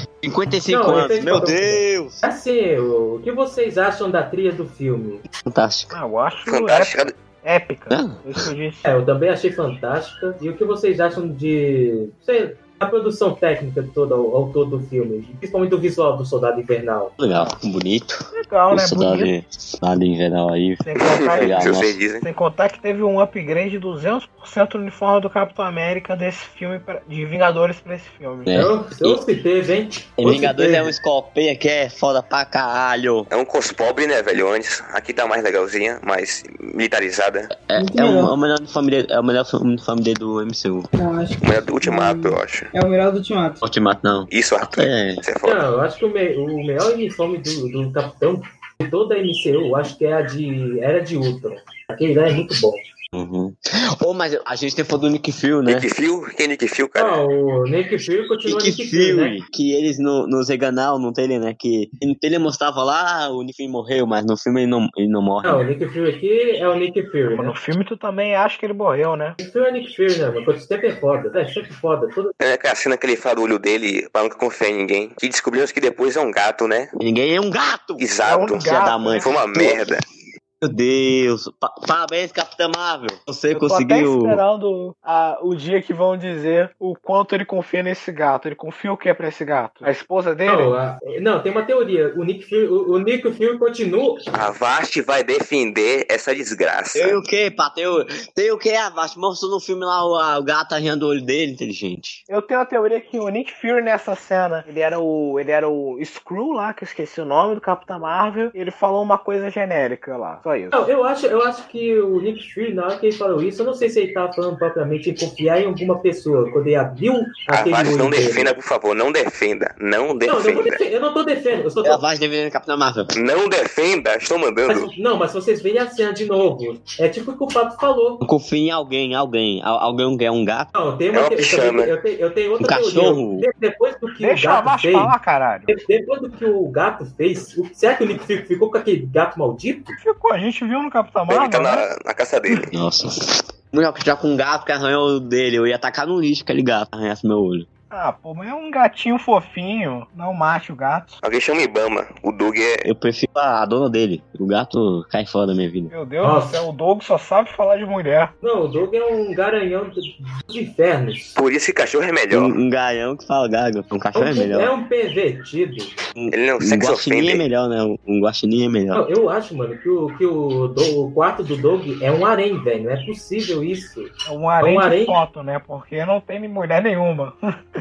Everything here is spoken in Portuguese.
55 Não, ele anos, fez meu papel. Deus! Assim, o que vocês acham da trilha do filme? Fantástico. Ah, eu acho é, Fantástica. épica. Ah. Isso que eu disse. É, eu também achei fantástica. E o que vocês acham de. sei, a produção técnica toda, ao, ao todo do filme, principalmente do visual do Soldado Invernal. Legal, bonito. Legal, né? Isso dá Bonito. ali, dá ali em geral aí. Sem contar, Legal, Se vocês nossa. dizem. sem contar que teve um upgrade de 200% no uniforme do Capitão América desse filme, pra- de Vingadores pra esse filme. É. Eu, eu se teve, hein? E Eu se Vingadores teve. é um Scorpion que é foda pra caralho. É um cospobre, né, velho? Antes. Aqui tá mais legalzinha, mais militarizada. É, Muito é, melhor. o, é o melhor de família, é o melhor filme de família do MCU. Não, acho que Melhor do Hum. ultimato, eu acho. é o melhor do Ultimato. Ultimato não. Isso, Arthur. É, Você é foda. Não, eu acho que o, me- o melhor uniforme do, do Capitão de toda a MCU, eu acho que é a de. Era de Ultron. Aquele lá é muito bom. uhum. Ô, mas a gente tem falado do Nick Fury, né? Nick Fury? Quem é Nick Fury, cara? Ah, o Nick Fury continua Nick Nick Fury, né? Fury, que eles no, no Zeganal, não tem ele, né? Que no ele mostrava lá, ah, o Nick Fury morreu, mas no filme ele não, ele não morre. Não, o Nick Fury aqui é o Nick Fury. Mas Né? no filme tu também acha que ele morreu, né? Nick Fury é Nick Fury, né? Mas sempre é foda. É sempre foda. Todo, É aquela cena que ele fala do olho dele, pra nunca confiar em ninguém. Que descobrimos que depois é um gato, né? Ninguém é um gato! Exato. É um gato. Filha da mãe. Foi uma merda. Meu Deus. Pa- parabéns, Capitã Marvel. Você Eu tô conseguiu. até esperando a- o dia que vão dizer o quanto ele confia nesse gato. Ele confia o que pra esse gato? A esposa É. dele? Não, a- não, tem uma teoria. O Nick Fury, o, o Nick Fury continua. A Vast vai defender essa desgraça. Tem o que, pá? Tem o, tem o que, Avast? Mostrou no filme lá o, a- o gato arranhando o olho dele, inteligente. Eu tenho a teoria que o Nick Fury nessa cena, ele era o ele era o Screw lá, que eu esqueci o nome do Capitão Marvel, e ele falou uma coisa genérica lá. Só só isso. Não, eu acho, eu acho que o Nick Fury, na hora que ele falou isso, eu não sei se ele tava falando propriamente em confiar em alguma pessoa. Quando ele abriu aquele Tavares, não olho dele. defenda, por favor. Não defenda. Não Não, eu não, tô defenda. defen- eu não tô defendendo. Eu só tô- Ela vai deveria Capitão Marvel. Não defenda. Estou mandando. mas- não, mas se vocês verem a cena de novo, é tipo o que o Papo falou. Confia em alguém, alguém. Al- alguém é um gato. Não, tem uma É uma te- eu, pichama. também- eu tenho, eu tenho outra Um teoria. cachorro. De- Depois do que Deixa o o gato Abaixo fez, falar, caralho. de- depois do que o gato fez, o- será que o Nick Fury ficou com aquele gato maldito? Ficou, a gente viu no Capitão Ele tá Marvel, né? na, na caça dele. Nossa. Não ia já com um gato que arranhou o dele. Eu ia tacar no lixo aquele gato. Arranhasse meu olho. Ah, pô, mas é um gatinho fofinho, não mate o gato. Alguém chama o Ibama. O Doug é. Eu prefiro a, a dona dele. O gato cai fora da minha vida. Meu Deus Nossa. do céu, o Doug só sabe falar de mulher. Não, o Doug é um garanhão do- dos infernos. Por isso que cachorro é Um, melhor. um galhão que fala gago. Um É um, cachorro é melhor. um pervertido. Ele não Um sexo guaxinim é ofende. melhor, né? Um- Um guaxinim é melhor. Não, eu acho, mano, que o, que o, do- o quarto do Doug é um harém, velho. Não é possível isso. É um arém É um de harém? foto, né? Porque não tem mulher nenhuma.